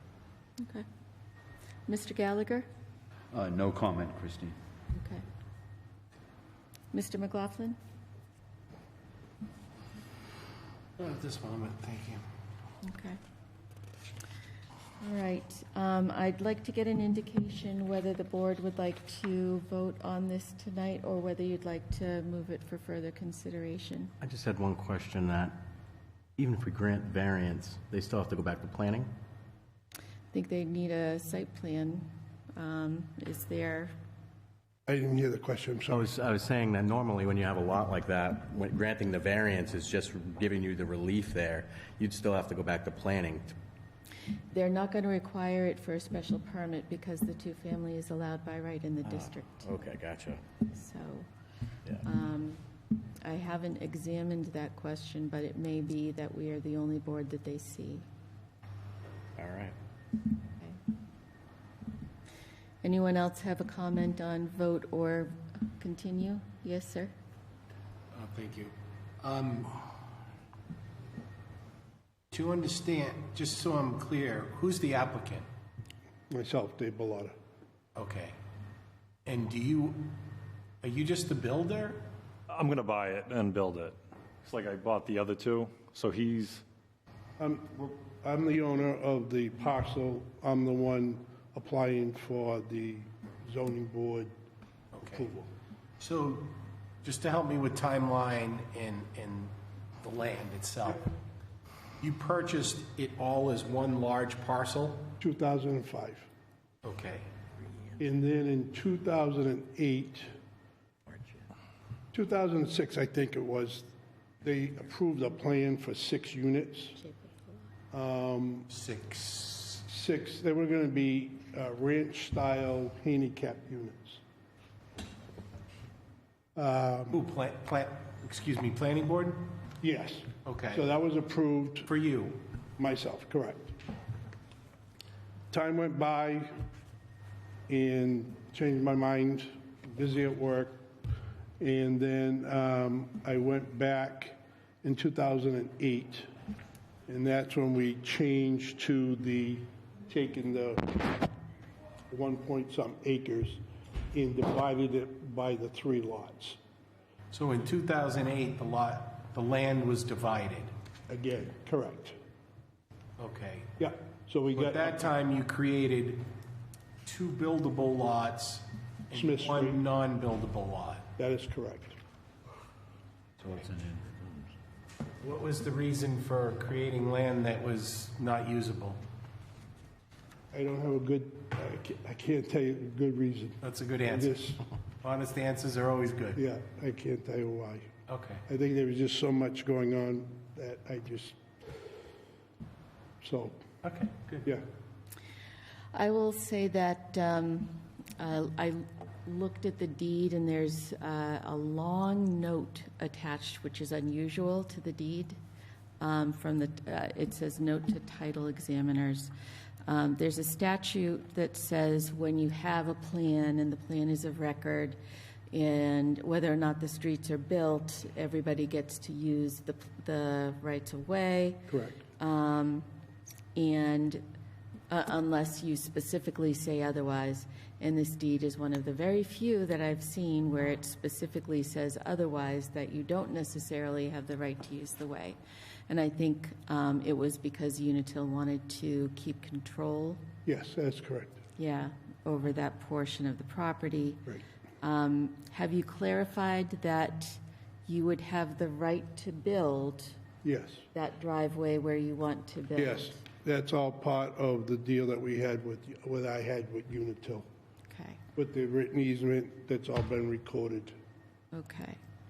Okay. Mr. Gallagher? Uh, No comment, Christine. Okay. Mr. McLaughlin? Not at this moment, thank you. Okay. All right, um, I'd like to get an indication whether the board would like to vote on this tonight or whether you'd like to move it for further consideration. I just had one question that, even if we grant variance, they still have to go back to planning? I think they need a site plan, um, is there, I didn't hear the question, I'm I sorry. was, I was saying that normally when you have a lot like that, when granting the variance is just giving you the relief there, you'd still have to go back to planning. they're not going to require it for a special permit because the two-family is allowed by right in the district, Okay, gotcha. so. Yeah. Um, I haven't examined that question, but it may be that we are the only board that they see. All right. Anyone else have a comment on vote or continue? Yes, sir? Uh, Thank you. Um, To understand, just so I'm clear, who's the applicant? Myself, Dave Bellotta. Okay. And do you, are you just the builder? I'm gonna buy it and build it. It's like I bought the other two, so he's, I'm, I'm the owner of the parcel, I'm the one applying for the zoning board Okay. approval. So, just to help me with timeline and, and the land itself, you purchased it all as one large parcel? 2005. Okay. And then in 2008, 2006, I think it was, they approved a plan for six units. Six, Six, they were going to be uh, ranch-style handicap units. who, plant, plant, excuse me, planning board? Yes. Okay. So that was approved For you? myself, correct. Time went by and changed my mind, busy at work. And then um, I went back in 2008. And that's when we changed to the, taking the one point some acres and divided it by the three lots So in 2008, the lot, the land was divided. again, correct? Okay. Yeah, so we At got. that time, you created two buildable lots and Smith Street. one non-buildable lot. That is correct. What was the reason for creating land that was not usable? I don't have a good, I ca- I can't tell you a good reason. That's a good I answer. just, Honest answers are always good. yeah, I can't tell you why. Okay. I think there was just so much going on that I just, so, Okay, good. yeah. I will say that um, uh, I looked at the deed, and there's uh, a long note attached, which is unusual to the deed. um, From the, uh, it says note to title examiners. Um, There's a statute that says when you have a plan and the plan is of record, and whether or not the streets are built, everybody gets to use the, the rights of way. Correct. And uh, unless you specifically say otherwise, and this deed is one of the very few that I've seen where it specifically says otherwise, that you don't necessarily have the right to use the way. And I think um, it was because Unitil wanted to keep control, Yes, that's correct. yeah, over that portion of the property. Right. Um, Have you clarified that you would have the right to build Yes, that driveway where you want to build? yes. That's all part of the deal that we had with, what I had with Unitil, Okay. with the written easement, that's all been recorded. Okay.